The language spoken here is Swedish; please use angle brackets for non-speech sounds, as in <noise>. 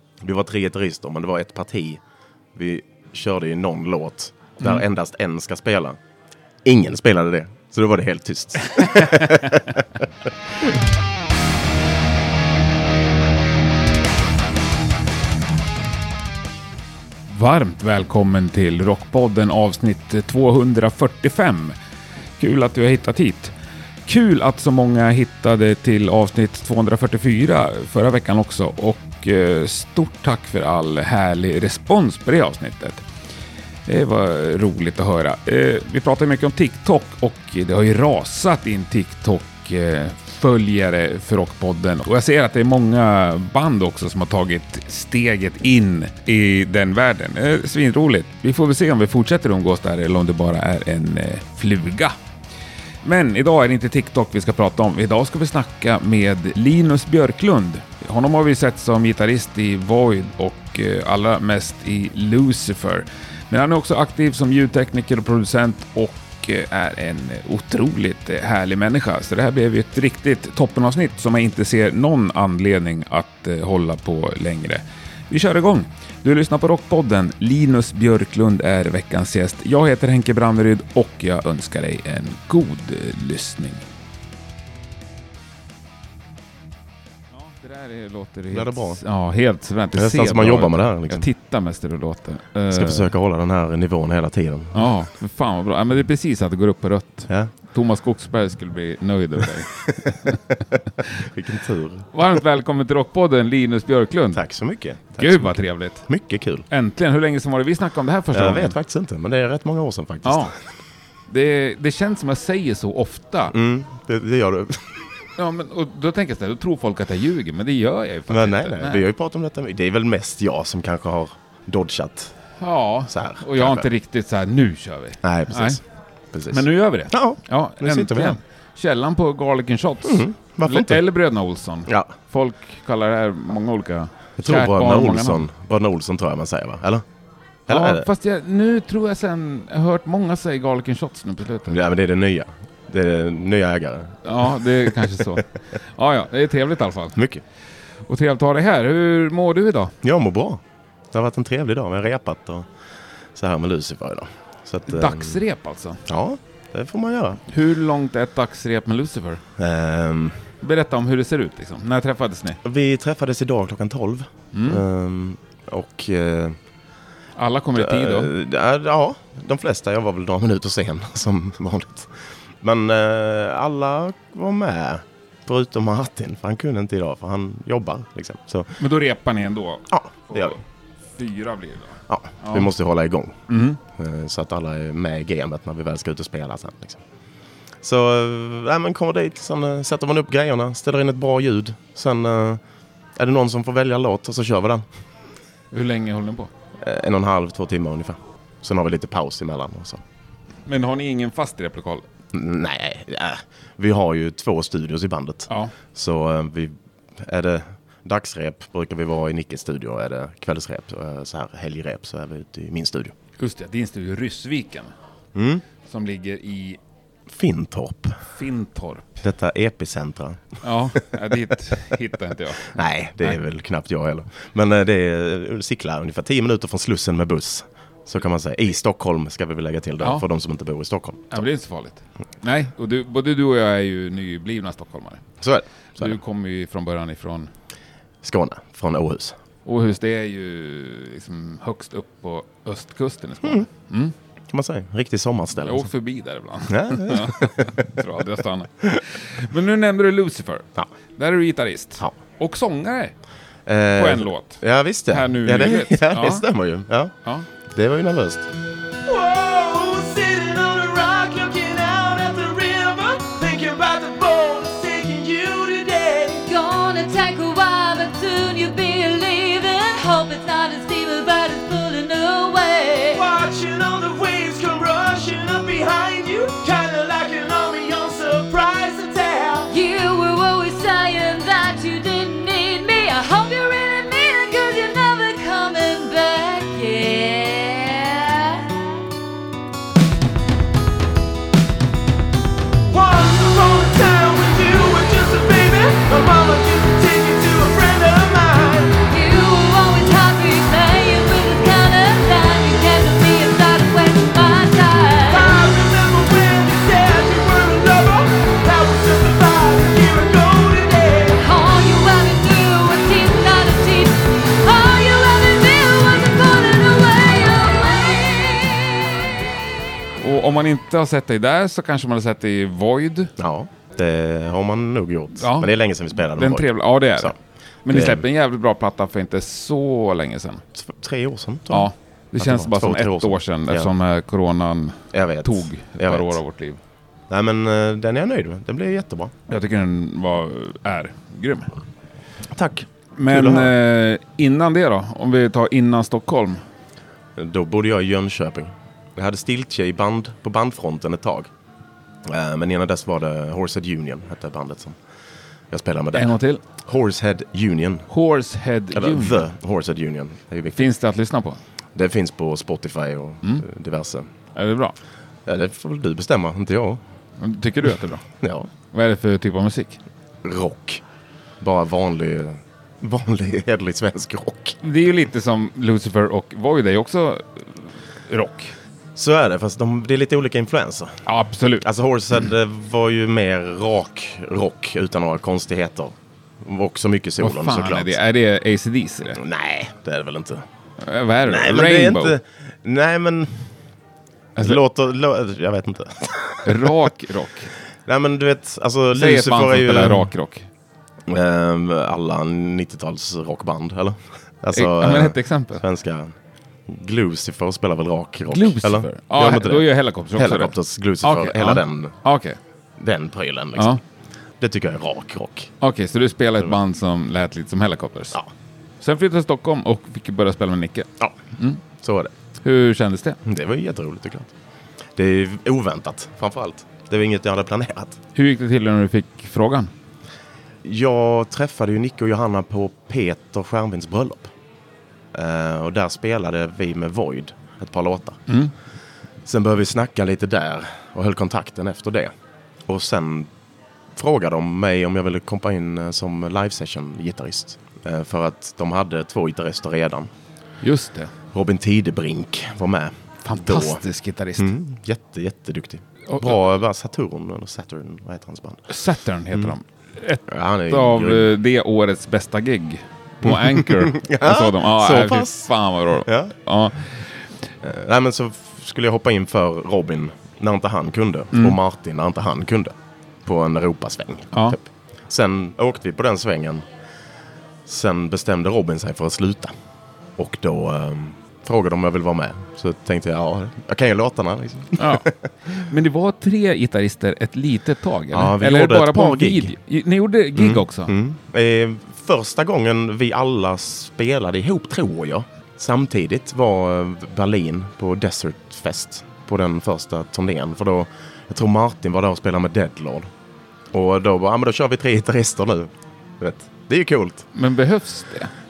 vi var tre gitarrister men det var ett parti. Vi körde ju någon låt där Mm. endast en ska spela. Ingen spelade det, så då var det helt tyst. Varmt välkommen till Rockpodden avsnitt 245. Kul att du har hittat hit. Kul att så många hittade till avsnitt 244 förra veckan också och eh, stort tack för all härlig respons på det avsnittet. Det var Eh, roligt att höra. Eh, Vi pratar mycket om TikTok och det har ju rasat in TikTok-följare för Rockpodden. Och jag ser att det är många band också som har tagit steget in i den världen. Eh, Svinroligt. Vi får väl se om vi fortsätter umgås där eller om det bara är en eh, fluga. Men idag är det inte TikTok vi ska prata om. Idag ska vi snacka med Linus Björklund. Honom har vi sett som gitarrist i Void och eh, allra mest i Lucifer. Men han är också aktiv som ljudtekniker och producent och eh, är en otroligt eh, härlig människa. Så det här blev ju ett riktigt toppenavsnitt som jag inte ser någon anledning att eh, hålla på längre. Vi kör igång! Du lyssnar på Rockpodden. Linus Björklund är veckans gäst. Jag heter Henke Branneryd och jag önskar dig en god eh, lyssning. Ja, det där låter helt... Ja, det är bra. Ja, helt suveränt. Det är nästan ser som man bra jobbar med ut. det här. Liksom. Jag tittar mest hur det låter. Eh, Ska försöka hålla den här nivån hela tiden. Ja, för fan vad bra. Ja, men det är precis att det går upp på rött. Ja, Thomas Skogsberg skulle bli nöjd över <laughs> dig. vilken tur. Varmt välkommen till Rockpodden, Linus Björklund. Tack så mycket. Tack. Gud vad trevligt. Mycket kul. Äntligen. Hur länge sedan var det vi snackade om det här första Jag gången? vet faktiskt inte, men det är rätt många år sedan faktiskt. Ja. Det, det känns som jag säger så ofta. Mm, det, det gör <laughs> du. Ja, men, och då tänker jag så här, då tror folk att jag ljuger, men det gör jag ju faktiskt Men nej, inte. nej, vi har ju pratat om detta. Det är väl mest jag som kanske har dodgat. Ja, Så här, och jag har kanske. inte riktigt så här, nu kör vi. Nej, precis. precis. Men nu gör vi det. Ja, Ja, nu sitter vi här. Källan på Garlic and Shots. varför inte? Eller Bröderna Olsson. Ja, Folk kallar det här många olika... jag tror Kärt barn, Bröderna många namn. Olsson, Bröderna Olsson tror jag man säger va? Eller? Eller är Ja, det? fast jag, nu tror jag sen... Jag har hört många säga Garlic and Shots nu på slutet. Ja, men det är det nya. Det är det nya ägare. Ja, det är <laughs> kanske så. Ja, ja, det är trevligt i alla fall. Mycket. Och trevligt att ha dig här. Hur mår du idag? Jag mår bra. Det har varit en trevlig dag. Vi har repat och så här med Lucifer idag. Så att, eh, Dagsrep alltså. Ja, det får man göra. Hur långt är ett dagsrep med Lucifer? Ehm, Berätta om hur det ser ut liksom. När träffades ni? vi träffades idag klockan 12. Mm. Ehm, och... eh, Alla kommer i tid då? Eh, ja, ja, de flesta. Jag var väl några minuter sen <laughs> som vanligt. Men eh, alla var med. Förutom Martin, för han kunde inte idag, för han jobbar. Liksom. Så Men då repar ni ändå? ja, det gör vi. Fyra blir det då? Ja, Ja. Vi måste hålla igång. Mm. Eh, Så att alla är med i gamet när vi väl ska ut och spela sen. Liksom. Så eh, ja, men kommer dit, sen eh, sätter man upp grejerna, ställer in ett bra ljud. Sen eh, är det någon som får välja låt och så kör vi den. Hur länge håller ni på? Eh, En och en halv, två timmar ungefär. Sen har vi lite paus emellan. Och så. Men har ni ingen fast replokal? Nej, äh. vi har ju två studios i bandet. Ja. Så eh, vi, är det dagsrep brukar vi vara i Nickes studio. Är det kvällsrep, eh, så här helgrep, så är vi ute i min studio. Just det, din studio Ryssviken. Mm. Som ligger i Fintorp, Fintorp. detta epicentra. Ja, <laughs> ja, dit hittar inte jag. Nej, det är väl knappt jag heller. Men eh, det är eh, Sickla, ungefär 10 minuter från Slussen med buss. Så kan man säga. I Stockholm ska vi väl lägga till det, Ja. för de som inte bor i Stockholm. Ja, men det är inte så farligt. Nej, och du, både du och jag är ju nyblivna stockholmare. Så är det. Så är Du det. kommer ju från början ifrån Skåne, från Åhus. Åhus. Det är ju liksom högst upp på östkusten i Skåne. Kan man säga. Riktig sommarställe. Jag åker förbi där ibland. Ja, ja. Jag tror aldrig jag stannar. Men nu nämnde du Lucifer. Ja. Där är du gitarrist. Ja. Och sångare på Eh, en låt. Ja visst ja. Här nu ja, det, nyligt. <laughs> ja, det Ja. stämmer ju. Ja, Ja. det var ju nervöst. Whoa, sitting on a rock, looking out at the river, thinking about the boat that's taking you today. Gonna take a while, but soon you'll be leaving. Hope it's not as evil, but it's pulling away. Watching all the waves come rushing up behind you, kinda like an army on surprise attack. You were always saying that you didn't need me. I hope you really mean it, cause you're never coming back. Yeah. man inte har sett dig där så kanske man har sett dig i Void. Ja, det har man nog gjort. Ja. Men det är länge sedan vi spelade. Den Void. trevliga, ja det är Så. det. Men ni Det- släppte en jävligt bra platta för inte så länge sedan. T- Tre år sedan, tror jag. Ja, det det känns var bara två, som tre år ett sedan. år sedan Ja. eftersom eh, coronan Jag vet. tog ett Jag par vet. år av vårt liv. Nej, men eh, den är jag nöjd med. Den blev jättebra. Jag tycker den var, eh, är grym. Tack. Kul att Men eh, innan det då? Om vi tar innan Stockholm. Då bodde jag i Jönköping. Jag hade stiltje i band, på bandfronten ett tag. Eh, Men innan dess var det Horsehead Union, hette bandet som jag spelade med En gång där. till. Horsehead Union. Horsehead Eller Union. The Horsehead Union. Det, är ju viktigt. Finns det att lyssna på? det finns på Spotify och Mm. eh, diverse. Är det bra? Ja, det får väl du bestämma, inte jag. Tycker du att det är bra? Ja. Vad är det för typ av musik? Rock. Bara vanlig, vanlig <laughs> hederlig svensk rock. Det är ju lite som Lucifer och Void är ju också rock. Så är det, fast de, det är lite olika influenser. Ja, absolut. Alltså Horsehead Mm. eh, var ju mer rak rock utan några konstigheter. Och så mycket Vad solen fan såklart. är det? Är det ACDC det? Nej, det är det väl inte. Eh, Vad är det? Nej, men Rainbow? det är inte... Nej, men... Alltså- Låter... Lå, jag vet inte. <laughs> Rak rock? Nej, men du vet, alltså Säg ett Lucifer band som är ju... spelar rak rock. ehm, alla 90-tals rockband, eller? Alltså, Eh, ja, men eh, ett exempel. svenska... Glucifer spelar väl rak rock? Glucifer? Eller? Ja, Gör de inte då det? gör Hellacopters också Hellacopters, Glucifer, Okej, hela ja. den, det. Ah, Okej, den prylen. Liksom. ja. Det tycker jag är rak rock. Okej, så du spelade ett band som lät lite som Hellacopters? Ja. Sen flyttade du till Stockholm och fick börja spela med Nicke. Ja, Mm. så var det. Hur kändes det? Det var ju jätteroligt såklart. Det är oväntat framförallt. Det var inget jag hade planerat. Hur gick det till när du fick frågan? Jag träffade ju Nicke och Johanna på Peter Stjärnvinds bröllop. Eh, och där spelade vi med Void ett par låtar. Mm. Sen började vi snacka lite där och höll kontakten efter det. Och sen frågade de mig om jag ville komma in eh, som live session gitarrist. Eh, för att de hade två gitarrister redan. Just det. Robin Tidebrink var med. Då. Fantastisk gitarrist. Mm, jätte, jätteduktig. Och- Bra, vad Saturn eller Saturn, vad heter hans band? Saturn heter Mm. de. Ett Ja, han är av grym. eh, det årets bästa gig. <laughs> På Anchor. Jag såg dem. Ja, Mm. så nej, fy pass. Fan vad bra. Ja. Ja. Nej men så f- skulle jag hoppa in för Robin när inte han kunde. Och Martin när inte han kunde. På en Europasväng. Ja. Typ. Sen åkte vi på den svängen. Sen bestämde Robin sig för att sluta. Och då eh, frågade de om jag ville vara med. Så tänkte jag, ja, jag kan ju låtarna. Liksom. Ja. Men det var tre gitarrister ett litet tag? Eller, Ja, vi eller gjorde ett på par en gig. video? I- Ni gjorde gig också? Eh, första gången vi alla spelade ihop, tror jag, samtidigt var eh, Berlin på Desert Fest på den första turnén. För då, jag tror Martin var där och spelade med Deadlord. Och då bara, ja men då kör vi tre gitarrister nu. Du vet, det är ju coolt. Men behövs det?